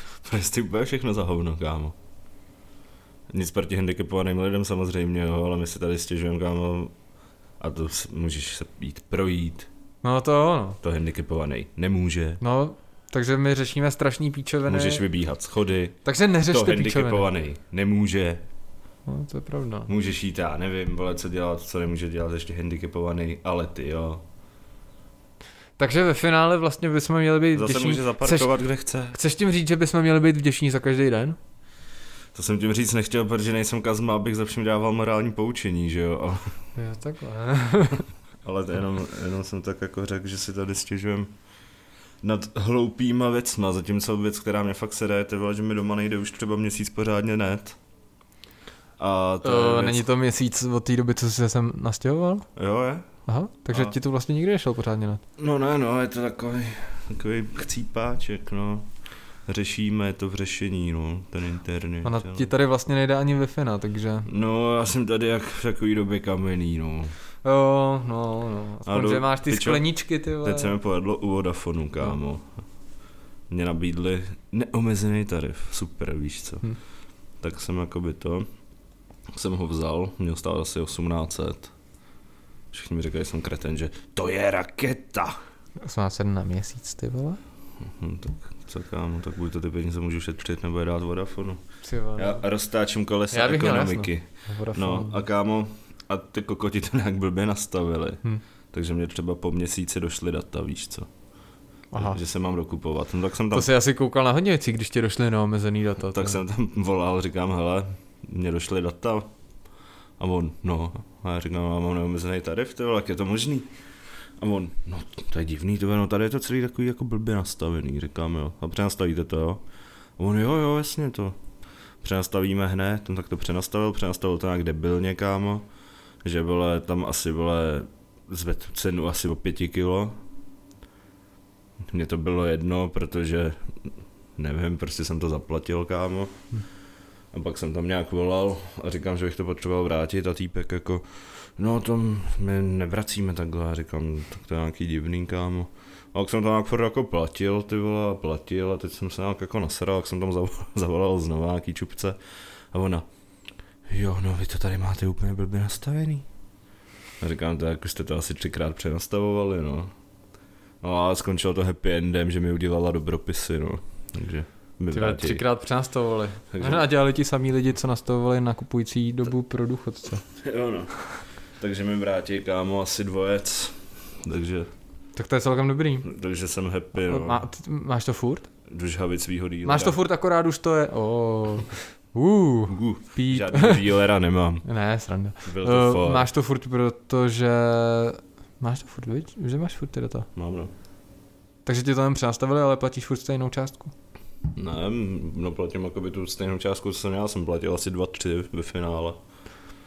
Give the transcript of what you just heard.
Prostě úplně všechno za hovno, kámo. Nic proti handicapovaným lidem samozřejmě, jo, ale my si tady stěžujeme, kámo, a to s- můžeš se jít projít, No to jo, no. to handicapovaný nemůže. No, takže my řešíme strašný píčoviny. Můžeš vybíhat schody, Takže to neřešte píčoviny. handicapovaný nemůže. No, to je pravda. Můžeš jít, já nevím, vole, co dělat, co nemůže dělat ještě handicapovaný, ale ty jo. Takže ve finále vlastně bychom měli být Zase vděční. může zaparkovat, kde chce. chceš tím říct, že bychom měli být vděční za každý den? To jsem tím říct nechtěl, protože nejsem kazma, abych za vším dával morální poučení, že jo. ale- Jo, takhle. Ale to jenom, jenom jsem tak jako řekl, že si tady stěžujem nad hloupýma věcma, zatímco věc, která mě fakt sere, je ty vole, že mi doma nejde už třeba měsíc pořádně net. A to je To, věc... Eh, není to měsíc od té doby, co jsi se sem nastěhoval? Jo, je? Aha, takže A. ti to vlastně nikdy nešel pořádně na. No ne, no, je to takový, takový chcípáček, no. Řešíme, je to v řešení, no, ten internet. Ona ale- ti tady vlastně nejde ani ve fina, takže... No, já jsem tady jak v takový době kamenný, no. Jo, no, no. A Aspoň, jdu- že máš ty ty čo? skleničky, ty vole. Teď se mi povedlo u Vodafonu, kámo. Mě nabídli neomezený tarif, super, víš co. Hm. Hmm. Tak jsem jakoby to, jsem ho vzal, měl stál asi 1800. Všichni mi říkají, že jsem kreten, že to je raketa. 18 na měsíc, ty vole. Hm, tak co kámo, tak buď to ty peníze můžu šetřit, nebo je dát Vodafonu. Ty vole. Já roztáčím kolesa Já bych měl ekonomiky. Vodafone. No a kámo, a ty kokoti to nějak blbě nastavili. Hm. Hmm. Takže mě třeba po měsíci došly data, víš co. Aha. Že se mám dokupovat. No tak jsem tam To jsi asi koukal na hodně věcí, když ti došly neomezený data. No, Tak ty. jsem tam volal, říkám, hele, mě došly data. A on, no. A já říkám, já mám neomezený tarif, ty vole, jak je to možný? A on, no to je divný, to no tady je to celý takový jako blbě nastavený, říkám, jo. A přenastavíte to, jo? A on, jo, jo, jasně to. Přenastavíme hned, on tak to přenastavil, přenastavil to nějak debilně, kámo. Že bylo, tam asi bylo zvedl cenu asi o pěti kilo. Mně to bylo jedno, protože nevím, prostě jsem to zaplatil, kámo. A pak jsem tam nějak volal a říkám, že bych to potřeboval vrátit a týpek jako, no to my nevracíme takhle. A říkám, tak to je nějaký divný, kámo. A pak jsem tam nějak furt jako platil, ty vole, a platil a teď jsem se nějak jako nasral, jak jsem tam zavolal, zavolal znovu nějaký čupce a ona, jo, no vy to tady máte úplně blbě nastavený. A říkám, to jako jste to asi třikrát přenastavovali, no. No a skončilo to happy endem, že mi udělala dobropisy, no. Takže mi Tyhle, vrátí. třikrát přenastavovali. Takže- Možná dělali ti samí lidi, co nastavovali na kupující dobu pro důchodce. Jo no. Takže mi vrátí kámo asi dvojec. Takže, Tak to je celkem dobrý. takže jsem happy, no. Má, ty- máš to furt? Dužhavit svýho dílera. Máš to furt, akorát už to je... Oh. Uh, Uh, píp. žádného dílera nemám. Ne, sranda. Byl to Uh, for. máš to furt, protože... Máš to furt, viď? Že máš furt ty data. Mám no. Takže ti to jenom přenastavili, ale platíš furt stejnou částku. Ne, no platím jakoby tu stejnou částku, co jsem měl, jsem platil asi 2-3 ve finále.